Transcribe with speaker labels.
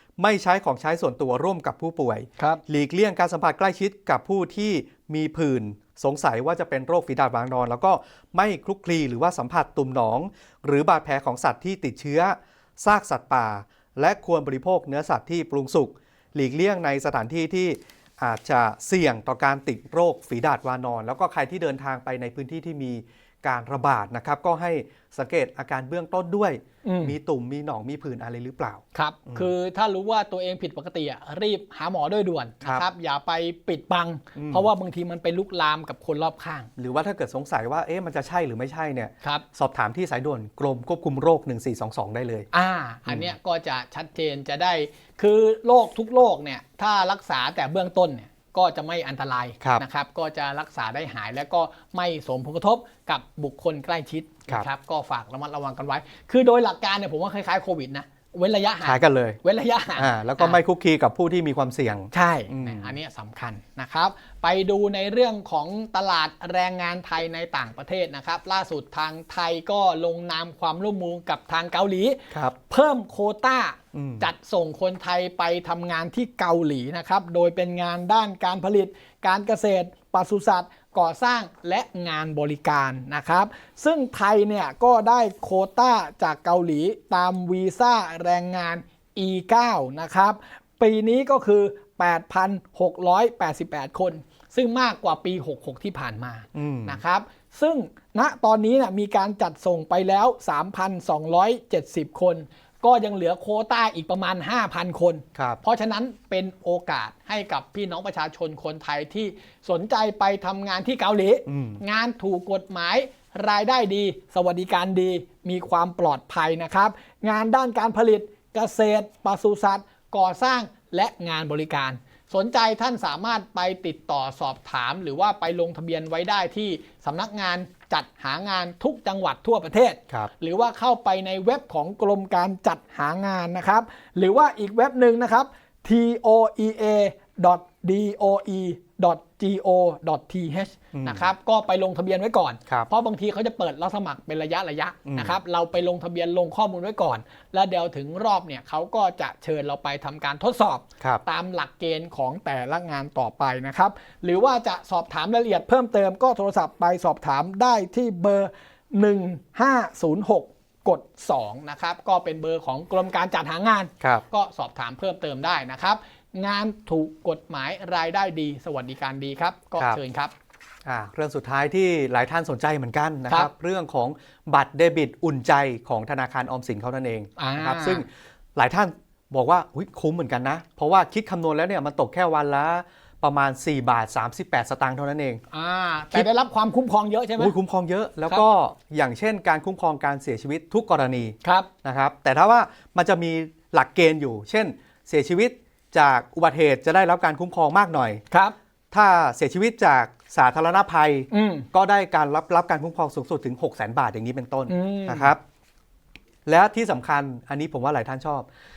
Speaker 1: ไม่ใช้ของใช้ส่วนตัวร่วมกับผู้ป่วย
Speaker 2: ครับ
Speaker 1: หลีกเลี่ยงการสัมผัสใกล้ชิดกับผู้ที่มีผื่นสงสัยว่าจะเป็นโรคฝีดาดวางนอน แล้วก็ไม่คลุกคลีหรือว่าสัมผัสตุ่มหนอง หรือบาดแผลของสัตว์ที่ติดเชื้อ ซากสัตว์ป่า และควรบริโภคเนื้อสัตว์ที่ปรุงสุกหลีกเลี่ยงในสถานที่ที่อาจจะเสี่ยงต่อการติดโรคฝีดาดวานอน แล้วก็ใครที่เดินทางไปในพื้นที่ที่มี การระบาดนะครับ ก็ให้สังเกตอาการเบื้องต้นด้วย
Speaker 2: อืม
Speaker 1: มีตุ่มมีหนองมีผื่นอะไรหรือเปล่า
Speaker 2: ครับ คือถ้ารู้ว่าตัวเองผิดปกติอะรีบหาหมอโดยด่วน
Speaker 1: ครับ
Speaker 2: นะครับ อย่าไปปิดบัง
Speaker 1: อืม
Speaker 2: เพราะว่าบางทีมันไปลุกลามกับคนรอบข้าง
Speaker 1: หรือว่าถ้าเกิดสงสัยว่าเอ๊ะมันจะใช่หรือไม่ใช่เนี่ย
Speaker 2: ครับ
Speaker 1: สอบถามที่สายด่วนกรมควบคุมโรค 1422 ได้เลย
Speaker 2: อ่า อันเนี้ยก็จะชัดเจนจะได้ คือโรคทุกโรคเนี่ยถ้ารักษาแต่เบื้องต้นเนี่ย ก็จะไม่อันตราย
Speaker 1: ครับ
Speaker 2: นะครับ ก็จะรักษาได้หายและก็ไม่สมผลกระทบกับบุคคลใกล้ชิด
Speaker 1: ครับ
Speaker 2: นะครับ ก็ฝากระมัดระวังกันไว้ คือโดยหลักการเนี่ยผมว่าคล้ายๆโควิดนะเว้นระยะห่าง
Speaker 1: ขายกันเลย
Speaker 2: เว้นระยะห่าง
Speaker 1: อ่าแล้วก็ไม่คุกคีกับผู้ที่มีความเสี่ยง
Speaker 2: ใช่
Speaker 1: อืม
Speaker 2: อันเนี้ยสำคัญนะครับ ไปดูในเรื่องของตลาดแรงงานไทยในต่างประเทศนะครับ ล่าสุดทางไทยก็ลงนามความร่วมมือกับทางเกาหลี
Speaker 1: ครับ
Speaker 2: เพิ่มโควต้า
Speaker 1: อืม
Speaker 2: จัดส่งคนไทยไปทำงานที่เกาหลีนะครับ โดยเป็นงานด้านการผลิต การเกษตรปศุสัตว์ ก่อสร้างและงานบริการนะครับ ซึ่งไทยเนี่ยก็ได้โควต้าจากเกาหลีตามวีซ่าแรงงาน E9 นะครับ ปีนี้ก็คือ 8,688 คน ซึ่งมากกว่าปี 66 ที่ผ่านมา
Speaker 1: อืม
Speaker 2: นะครับซึ่งณตอนนี้นะมีการจัดส่งไปแล้ว 3,270 คน ก็ยังเหลือโควต้าอีกประมาณ 5,000 คน
Speaker 1: ครับ
Speaker 2: เพราะฉะนั้นเป็นโอกาสให้กับพี่น้องประชาชนคนไทยที่สนใจไปทำงานที่เกาหลี
Speaker 1: อืม
Speaker 2: งานถูกกฎหมาย รายได้ดี สวัสดิการดี มีความปลอดภัยนะครับ งานด้านการผลิตเกษตรปศุสัตว์ ก่อสร้างและงานบริการ สนใจท่านสามารถไปติดต่อสอบถาม หรือว่าไปลงทะเบียนไว้ได้ที่สำนักงาน จัดหางานทุกจังหวัดทั่วประเทศ
Speaker 1: ครับ
Speaker 2: หรือว่าเข้าไปในเว็บของกรมการจัดหางานนะครับ หรือว่าอีกเว็บหนึ่งนะครับ toea.doe.go.th
Speaker 1: อื ม
Speaker 2: นะครับก็ไปลงทะเบียนไว้ก่อน
Speaker 1: ครับ
Speaker 2: เพราะบางทีเขาจะเปิดรับสมัครเป็นระยะระยะ
Speaker 1: อืม
Speaker 2: นะครับเราไปลงทะเบียนลงข้อมูลไว้ก่อน แล้วเดี๋ยวถึงรอบเนี่ยเขาก็จะเชิญเราไปทำการทดสอบ
Speaker 1: ครับ
Speaker 2: ตามหลักเกณฑ์ของแต่ละงานต่อไปนะครับ หรือว่าจะสอบถามรายละเอียดเพิ่มเติมก็โทรศัพท์ไปสอบถามได้ที่เบอร์ 1506กด2นะครับก็เป็นเบอร์ของกรมการจัดหางาน
Speaker 1: ครับ
Speaker 2: ก็สอบถามเพิ่มเติมได้นะครับ งานถูกกฎหมายรายได้ดี สวัสดิการดีครับ ก็
Speaker 1: ครับ
Speaker 2: เชิญครับ
Speaker 1: อ่าเรื่องสุดท้ายที่หลายท่านสนใจเหมือนกันนะค
Speaker 2: ครั
Speaker 1: รับ
Speaker 2: บ
Speaker 1: เรื่องของบัตรเดบิตอุ่นใจของธนาคารออมสินเขานั่นเอง
Speaker 2: อ่าน
Speaker 1: นะครับซึ่งหลายท่านบอกว่าอุ๊ยคุ้มเหมือนกันนะ เพราะว่าคิดคำนวณแล้วเนี่ยมันตกแค่วันละประมาณ 4 บาท 38 สตางค์เท่านั้นเอง
Speaker 2: อ่าแต่ได้รับความคุ้มครองเยอะใช่ไหม
Speaker 1: อุ๊ยคุ้มครองเยอะ แล้วก็อย่างเช่นการคุ้มครองการเสียชีวิตทุกกรณี
Speaker 2: ครับ
Speaker 1: นะครับ แต่ถ้าว่ามันจะมีหลักเกณฑ์อยู่ เช่น เสียชีวิต จากอุบัติเหตุจะได้รับการคุ้มครองมากหน่อย
Speaker 2: ครับ
Speaker 1: ถ้าเสียชีวิตจากสาธารณภัย
Speaker 2: อืม
Speaker 1: ก็ได้การรับรับการคุ้มครองสูงสุดถึง 6 0 0 0 0 0บาทอย่างนี้เป็นต้น
Speaker 2: อืม
Speaker 1: นะครับ และที่สำคัญอันนี้ผมว่าหลายท่านชอบ